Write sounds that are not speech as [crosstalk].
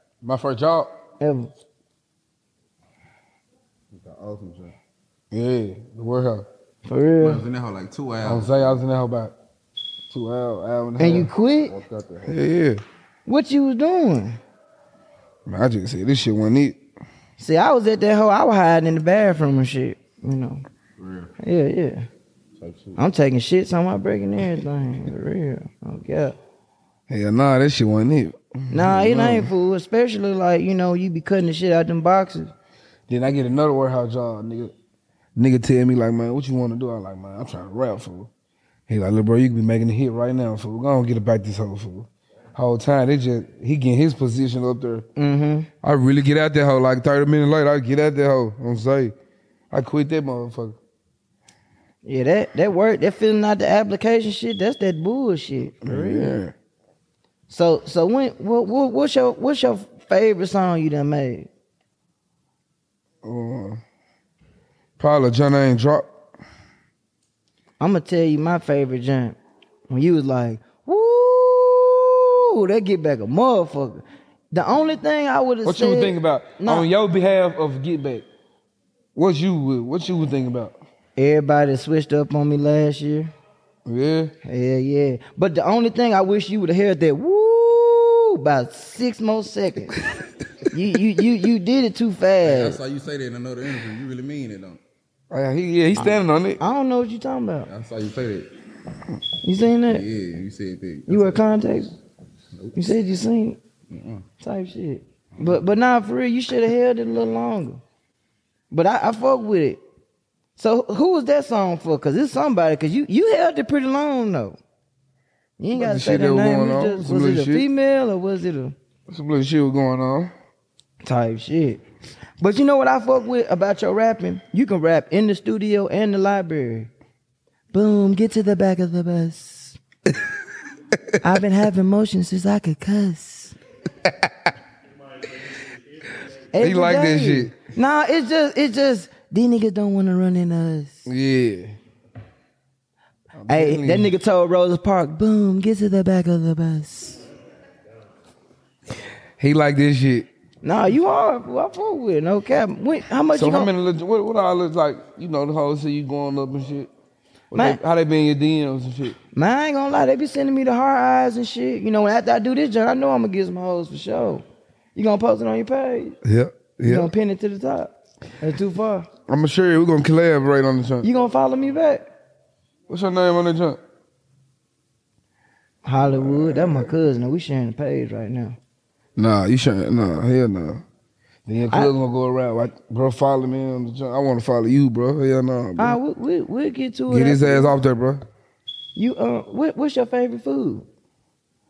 My first job. ever? Awesome shit. Yeah, the warehouse. For I real? was in there for like two I was hours. say I was in there about two hours, hour and a half. And you quit? Walked out there. Yeah, yeah. What you was doing? Man, I just said this shit wasn't it. See, I was at that hoe. I was hiding in the bathroom and shit. You know. For real. Yeah, yeah. Type shit. I'm taking shits. I'm out breaking everything. For real. Oh God. Hell nah, that shit wasn't it. Nah, it ain't fool. Especially like you know you be cutting the shit out them boxes. Then I get another warehouse job, nigga. Nigga tell me like, man, what you want to do? I like, man, I'm trying to rap, fool. He like, look, bro, you can be making a hit right now, fool. Go on, get about this whole fool. Whole time they just he getting his position up there. Mm-hmm. I really get out that hoe like 30 minutes later. I get out that hoe. I'm say, I quit that motherfucker. Yeah, that that work, that filling out the application shit, that's that bullshit. Yeah. So so when what, what what's your what's your favorite song you done made? Uh, probably John ain't dropped. I'm gonna tell you my favorite jump. When you was like, "Woo, that get back a motherfucker." The only thing I would have What said, you would think about Nah. on your behalf of get back? What you would what you would think about? Everybody switched up on me last year. Yeah. Yeah, yeah. But the only thing I wish you would have heard that woo about six more [laughs] seconds. you you you you did it too I fast. saw you say that in another interview. You really mean it, though. Oh, yeah, he, yeah, he's standing on it. I don't know what you talking about. I saw you say that. You seen that? Yeah, you said that. You wear contacts? You said you seen it. type shit. But but nah, for real, you should have held it a little longer. But I, I fuck with it. So who was that song for? Cause it's somebody. Cause you you held it pretty long though. You ain't Like gotta the say shit their that was name. going Was, on, just, some was it little a shit. female or was it a Some little shit was going on. type shit? But you know what I fuck with about your rapping? You can rap in the [laughs] studio and the library. Boom, get to the back of the bus. I've been having motion since I could [laughs] cuss. Every like that day. shit. Nah, it's just it's just these niggas don't want to run in us. Yeah. Hey, telling that you. nigga told Rosa Park, boom, get to the back of the bus. He like this shit. Nah, you are who I fuck with. No cap. When, how much So you how gonna, many? Legit, what what all look like? You know the whole shit you going up and shit. What Man. they- how they been your DMs and shit? Man, I ain't gonna lie, they be sending me the hard eyes and shit. You know, after I do this joint, I know I'm gonna get some hoes for sure. You gonna post it on your page? Yep. You gonna pin it to the top? That's too far. I'm sure we're gonna collaborate on the jump. You gonna follow me back? What's your name on the jump? Hollywood, that's my cousin. We sharing the page right now. Nah, you shouldn't. Nah, hell no. Then your I- cousin gonna go around like, bro, follow me on the jump. I want to follow you, bro. Hell no. bro. All right, we, we, we'll get to it. Get his after- ass off there, bro. You, uh, what, what's your favorite food?